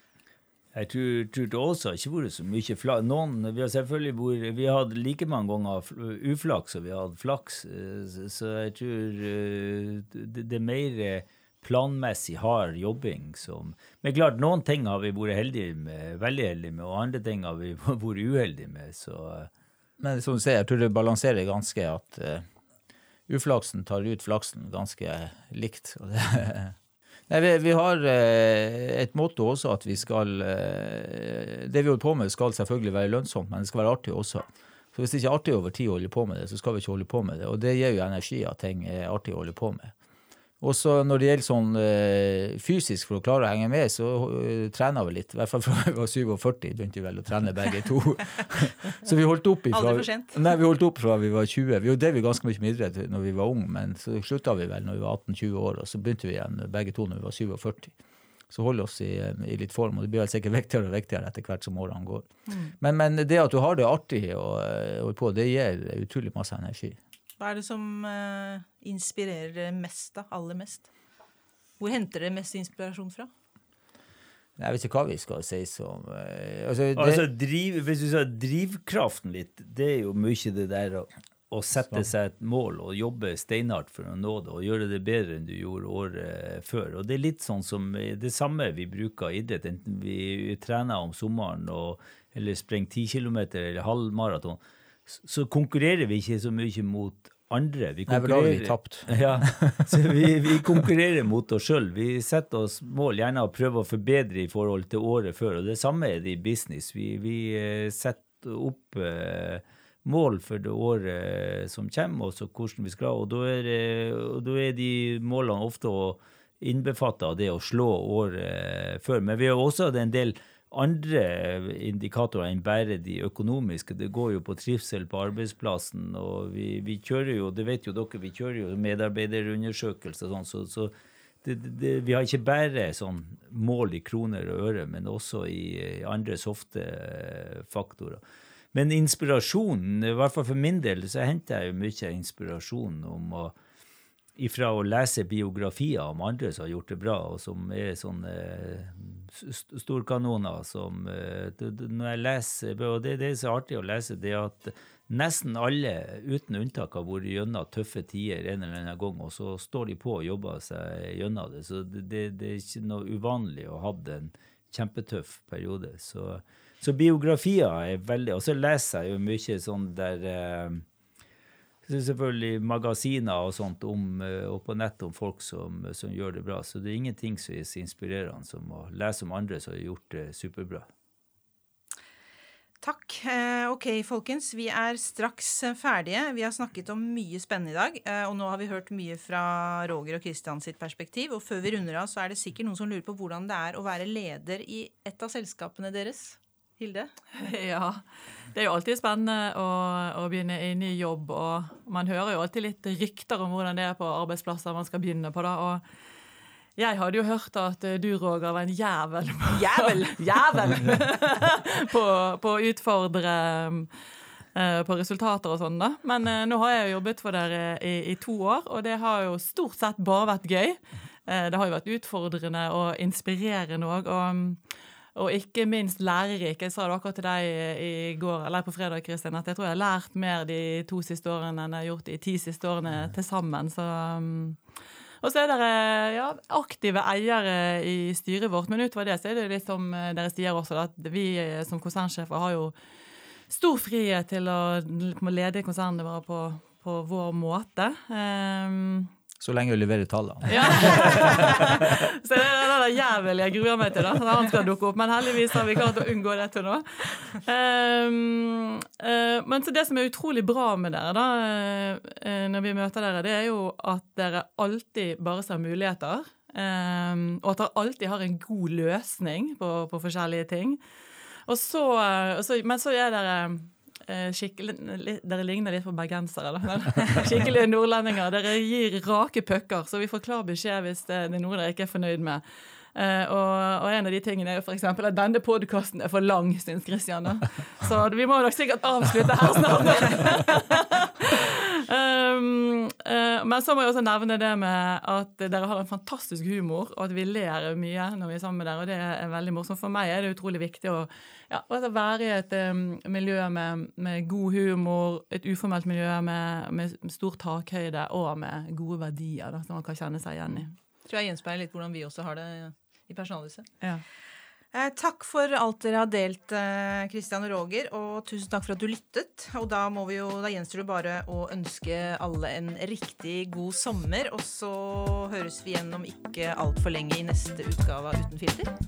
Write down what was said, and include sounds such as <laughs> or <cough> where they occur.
Jeg tror, tror det også ikke vært så mye flaks. Noen, vi har selvfølgelig vært, vi har hatt like mange ganger uflaks som vi har hatt flaks, eh, så- jeg tror eh, det, det er mer planmessig hard jobbing som Men klart, noen ting har vi vært heldige med, veldig heldige med, og andre ting har vi <laughs> vært uheldige med, så eh, Men som du sier, jeg tror det balanserer ganske at uh, uflaksen tar ut flaksen ganske likt. Og det, <laughs> Nei, vi, vi har eh, et motto også at vi skal eh, Det vi holder på med, skal selvfølgelig være lønnsomt, men det skal være artig også. Så hvis det ikke er artig over tid å holde på med det, så skal vi ikke holde på med det. Og det gir jo energi at ting er artig å holde på med. Og så når det gjelder sånn eh, fysisk, for å klare å henge med, så uh, trener vi litt. I hvert fall fra vi var 47, begynte vi vel å trene begge to. <laughs> så vi holdt opp ifra, Aldri for sent. Nei, vi holdt opp fra vi var 20. Vi drev ganske mye med idrett når vi var unge, men så slutta vi vel når vi var 18-20 år, og så begynte vi igjen begge to når vi var 47. Så holde oss i, i litt form, og det blir vel sikkert viktigere og viktigere etter hvert som årene går. Men, men det at du har det artig og eh, holder på, det gir utrolig masse energi. Hva er det som eh, inspirerer dere mest, da? Aller mest? Hvor henter dere mest inspirasjon fra? Jeg vet ikke hva vi skal si som eh, altså, det, Altså, driv, hvis du sier drivkraften litt, det er jo mye det der å, å sette seg et mål og jobbe steinhardt for å nå det, og gjøre det bedre enn du gjorde året før. Og det er litt sånn som det samme vi bruker i idrett, enten vi trener om sommeren og, eller sprenger 10 km eller halvmaraton, så, så konkurrerer vi ikke så mye mot andre. Vi Nei, for har vi tapt. <laughs> Ja, så vi, vi konkurrerer mot oss sjøl. Vi setter oss mål, gjerne å prøve å forbedre i forhold til året før. Og det samme er det i business. Vi, vi eh, setter opp eh, mål for det året som kommer, og hvordan vi skal. Og da er, og da er de målene ofte å innbefatte av det å slå året før. Men vi har også en del andre indikatorer enn bare de økonomiske. Det går jo på trivsel på arbeidsplassen, og vi, vi kjører jo, det vet jo dere, vi kjører jo medarbeiderundersøkelser og sånn, så, så det, det, vi har ikke bare sånn mål i kroner og øre, men også i, i andre softe faktorer. Men inspirasjonen, i hvert fall for min del, så henter jeg jo mye inspirasjon om å ifra å lese biografier om andre som har gjort det bra, og som er sånne eh, st- storkanoner som eh, Når jeg leser Og det, det er så artig å lese, det er at nesten alle, uten unntak, har vært gjennom tøffe tider en eller annen gang, og så står de på og jobber seg gjennom det. Så det, det, er ikke noe uvanlig å ha hatt en kjempetøff periode. Så, så biografier er veldig Og så leser jeg jo mye sånn der eh, selvfølgelig magasiner og sånt om, eh, og på nett om folk som, som gjør det bra. Så det er ingenting som er så inspirerende som å lese om andre som har gjort det superbra. Takk. Eh, ok, folkens. Vi er straks ferdige. Vi har snakket om mye spennende i dag. eh, Og nå har vi hørt mye fra Roger og Kristian sitt perspektiv. Og før vi runder av, så er det sikkert noen som lurer på hvordan det er å være leder i et av selskapene deres. Hilde? <laughs> Ja. Det er jo alltid spennende å, å begynne i ny jobb, og man hører jo alltid litt rykter om hvordan det er på arbeidsplasser man skal begynne på, da. og jeg hadde jo hørt at du, Roger, var en jævel. Jævel! jævel! <laughs> på, på å utfordre eh, på resultater og sånn, da. Men eh, nå har jeg jo jobbet for dere i, i to år, og det har jo stort sett bare vært gøy. Eh, det har jo vært utfordrende og inspirerende òg. Og, og ikke minst lærerik. Jeg sa det akkurat til deg i går, eller på fredag, Kristin, at jeg tror jeg har lært mer de to siste årene enn jeg har gjort de ti siste årene til sammen. Så um, og så er dere ja, aktive eiere i styret vårt, men utover det så er det litt som dere sier også, at vi som konsernsjefer har jo stor frihet til å lede konsernet vårt på, på vår måte. Ehm, Så lenge du leverer tallene. ja. <laughs> så det er den der jævel jeg gruer meg til, da. Når han skal dukke opp. Men heldigvis har vi klart å unngå det til nå. Um, uh, men så det som er utrolig bra med dere, da, uh, når vi møter dere, det er jo at dere alltid bare ser muligheter. Um, og at dere alltid har en god løsning på, på forskjellige ting. Og så, uh, så, men så er dere skikkelig, Dere ligner litt på bergensere, da. <laughs> Skikkelige nordlendinger. Dere gir rake pucker, så vi får klar beskjed hvis det er noe dere ikke er fornøyd med. Eh, og, og en av de tingene er jo f.eks. at denne podkasten er for lang, syns Christian. Da. Så vi må nok sikkert avslutte her snart. <laughs> um, uh, men så må jeg også nevne det med at dere har en fantastisk humor, og at vi ler mye når vi er sammen med dere, og det er veldig morsomt. For meg er det utrolig viktig å ja, altså være i et um, miljø med, med god humor, et uformelt miljø med, med stor takhøyde og med gode verdier da, som man kan kjenne seg igjen i. Tror jeg gjenspeiler litt hvordan vi også har det i personalhuset. Ja. Eh, takk for alt dere har delt, Kristian og Roger, og tusen takk for at du lyttet. Og da, må vi jo, da gjenstår det bare å ønske alle en riktig god sommer, og så høres vi igjen om ikke altfor lenge i neste utgave av Uten filter.